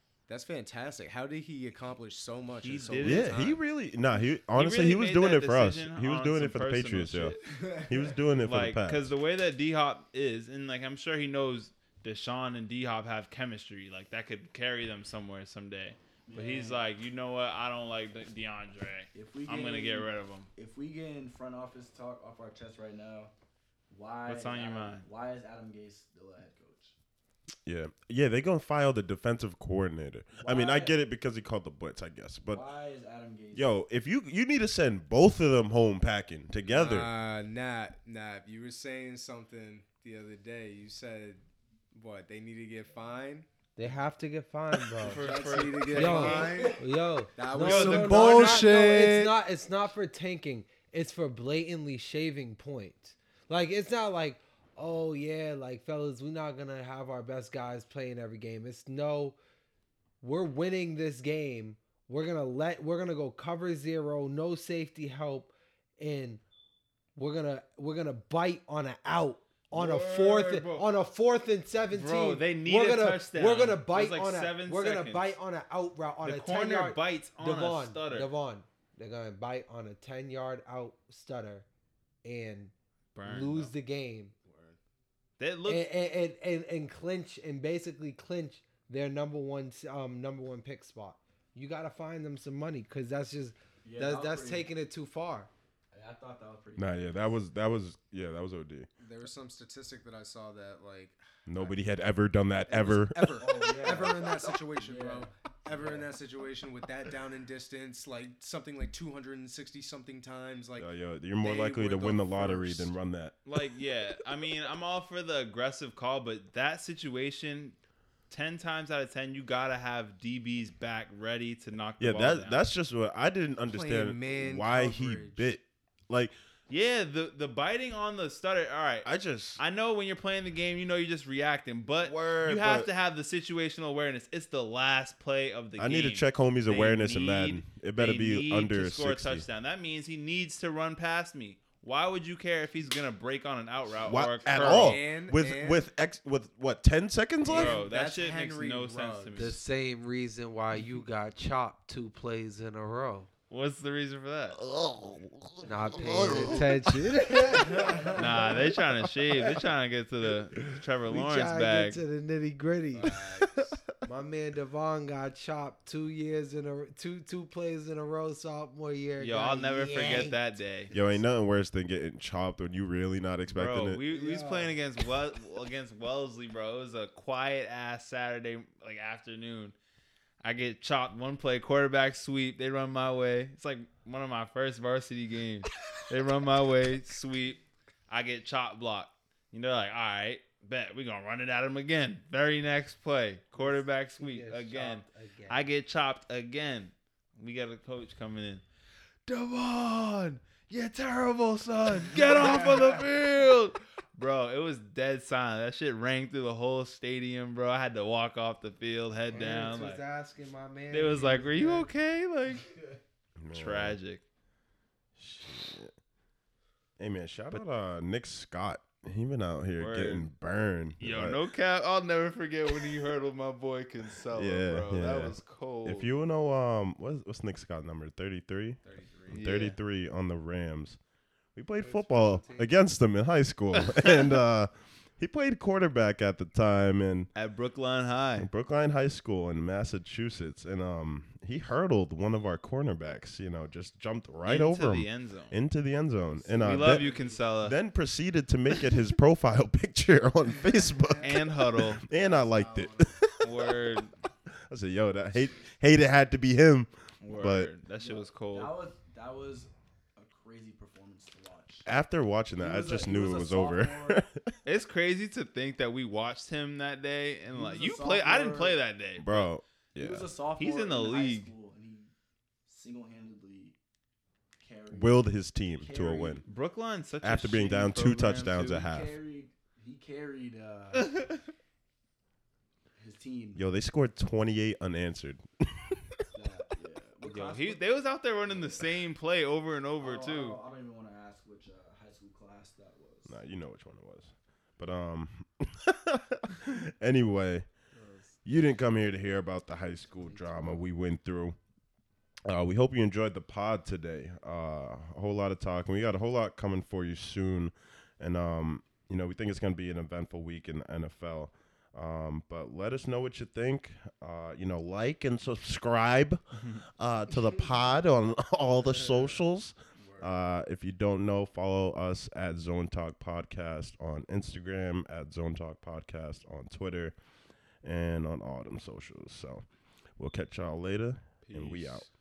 that's fantastic. How did he accomplish so much? He in so did little it. Yeah, he time? really. Nah, he honestly really he was doing it for us. He was doing it for the personal Patriots, yo. He was doing it for like the Pats. because the way that D Hop is, and like I'm sure he knows Deshaun and D Hop have chemistry, like that could carry them somewhere someday. But he's like, you know what? I don't like De- DeAndre. if we I'm gonna get rid of him. If we get in front office talk off our chest right now, why? What's is on your mind? Why is Adam Gase still a head coach? yeah, yeah, they gonna file the defensive coordinator. I mean, I get it because he called the blitz, I guess. But why is Adam Gase? yo, if you you need to send both of them home packing together. Uh, Nat, Nat, you were saying something the other day. You said what? They need to get fined. They have to get fined, bro. Jets need to get Yo. fined. Yo, That was no, some no, not- no, bullshit. it's not. It's not for tanking. It's for blatantly shaving points. Like it's not like, oh yeah, like fellas, we're not gonna have our best guys playing every game. It's no, we're winning this game. We're gonna let. We're gonna go cover zero, no safety help, and we're gonna we're gonna bite on an out. On a fourth, bro. on a fourth and seventeen, Bro, they need we're a gonna, touchdown. We're gonna bite like on a. We're gonna bite on an out route on the a ten corner yard. bites on Devon, a stutter. Devon, they're gonna bite on a ten yard out stutter and Burn, lose bro. the game They look. and, and, and, and, and clinch and basically clinch their number one um number one pick spot. You gotta find them some money because that's just Yeah, that's that that's pretty- taking it too far. I thought that was pretty. Nah, yeah, that was that was yeah, that was OD. There was some statistic that I saw that like Nobody had ever done that ever. ever, Oh, yeah. ever in that situation, Yeah. bro. Ever in that situation with that down in distance, like something like 260 something times, like Yo, yo, you're more likely to were win the the lottery first. than run that. like yeah i mean i'm all for the aggressive call but that situation 10 times out of 10 you gotta have dbs back ready to knock the Yeah, ball that down. that's just what I didn't understand man why he bit. Like yeah the the biting on the stutter all right I just I know when you're playing the game, you know you're just reacting, but Word, you have but- to have the situational awareness. It's the last play of the I game. need to check homie's They awareness in need- Madden. It better they be need under to score 60. a touchdown. That means he needs to run past me. Why would you care if he's gonna break on an out route Why- or a at curl? all And- with and- with X with what ten seconds left? Bro, that That's shit Henry makes no sense to me. Ruggs. same reason why you got chopped two plays in a row. What's the reason for that? Not paying attention. Nah, they trying to shave. They trying to get to the Trevor We Lawrence bag. to to the nitty gritty. My man Devon got chopped two years in a two two plays in a row sophomore year. Yo, got I'll never forget that day. Yo, ain't nothing worse than getting chopped when you really not expecting Bro, it. we, we was playing against Wel- against Wellesley, bro. It was a quiet ass Saturday like afternoon. I get chopped one play, quarterback sweep. They run my way. It's like one of my first varsity games. they run my way, sweep. I get chopped blocked. You know, like all right, bet we're gonna run it at him again. Very next play, quarterback sweep again. again. I get chopped again. We got a coach coming in. Devon, you're terrible, son. Get off of the field. Bro, it was dead silent. That shit rang through the whole stadium, bro. I had to walk off the field, head Parents down. was Like asking my man. they was like, he "Were you good." okay?" Like tragic. Shit. Hey man, shout out uh, Nick Scott. He been out here Word. getting burned. Yo, Like, no cap. I'll never forget when he hurdled my boy Kinsella, Yeah, bro. That was cold. If you know um what's what's Nick Scott number? 33? 33. Yeah. 33 on the Rams. We played football against him in high school. and uh he played quarterback at the time in at Brookline High. Brookline High School in Massachusetts. And um he hurdled one of our cornerbacks, you know, just jumped right into over the him end zone. into the end zone. And uh, we love then, you, Kinsella. then proceeded to make it his profile picture on Facebook. and Huddle. and I liked it. Word. I said, "Yo, that hate hate it had to be him." Word. that shit was cold. That was that was a crazy performance to watch. After watching that, I was a- just he knew was it a was over. It's crazy to think that we watched him that day and He like you play. I didn't play that day, Bro, He was a sophomore. He's in the high league. and he single-handedly carried, willed his team to a win Brookline's such after a being down two program, touchdowns too. at half. He carried, he carried uh, his team. Yo, they scored 28 unanswered. That, yeah. Yo, he they was out there running the same play over and over Oh, too. don't, I don't even want to ask which uh, high school class that was. Nah, you know which one it was. But um, anyway, you didn't come here to hear about the high school drama we went through. Uh, we hope you enjoyed the pod today. Uh, a whole lot of talking. We got a whole lot coming for you soon, and um, you know we think it's going to be an eventful week in the NFL. Um, but let us know what you think. Uh, you know, like and subscribe uh, to the pod on all the socials. Uh, if you don't know, follow us at Zone Talk Podcast on Instagram, at Zone Talk Podcast on Twitter, and on all them socials. So we'll catch y'all later, and we out.